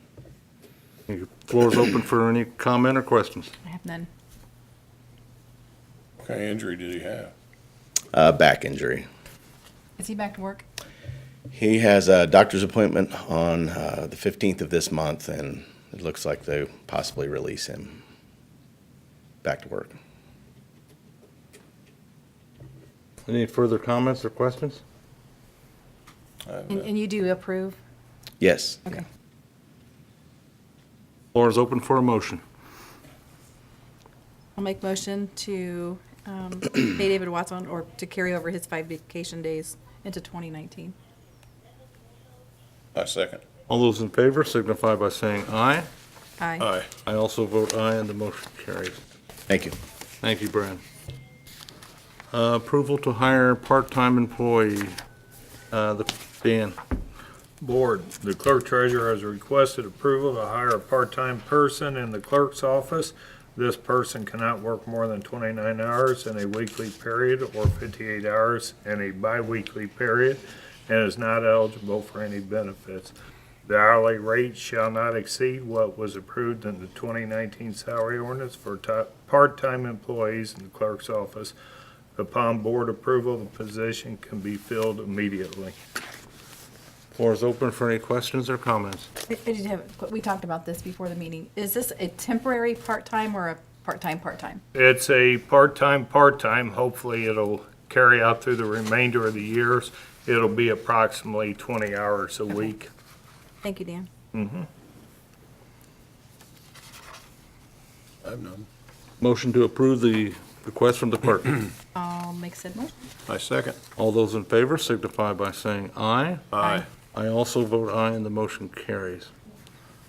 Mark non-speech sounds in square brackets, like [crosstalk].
Your floor is open for any comment or questions. I have none. What kind of injury did he have? Uh, back injury. Is he back to work? He has a doctor's appointment on uh, the 15th of this month, and it looks like they possibly release him back to work. Any further comments or questions? And, and you do approve? Yes. Okay. Floor is open for a motion. I'll make motion to [clears throat] um, pay David Watson or to carry over his five vacation days into 2019. I second. All those in favor signify by saying aye. Aye. I also vote aye, and the motion carries. Thank you. Thank you, Brad. Uh, Approval to hire part-time employee, uh, the- Dan. Board, the clerk treasurer has requested approval to hire a part-time person in the clerk's office. This person cannot work more than twenty-nine hours in a weekly period or fifty-eight hours in a bi-weekly period and is not eligible for any benefits. The hourly rate shall not exceed what was approved in the twenty nineteen salary ordinance for ti- part-time employees in the clerk's office. Upon board approval, the position can be filled immediately. Floor is open for any questions or comments. I I did have, we talked about this before the meeting. Is this a temporary part-time or a part-time, part-time? It's a part-time, part-time. Hopefully, it'll carry out through the remainder of the years. It'll be approximately 20 hours a week. Thank you, Dan. I have none. Motion to approve the request from the clerk. I'll make said motion. I second. [clears throat] All those in favor signify by saying aye. Aye. I also vote aye, and the motion carries.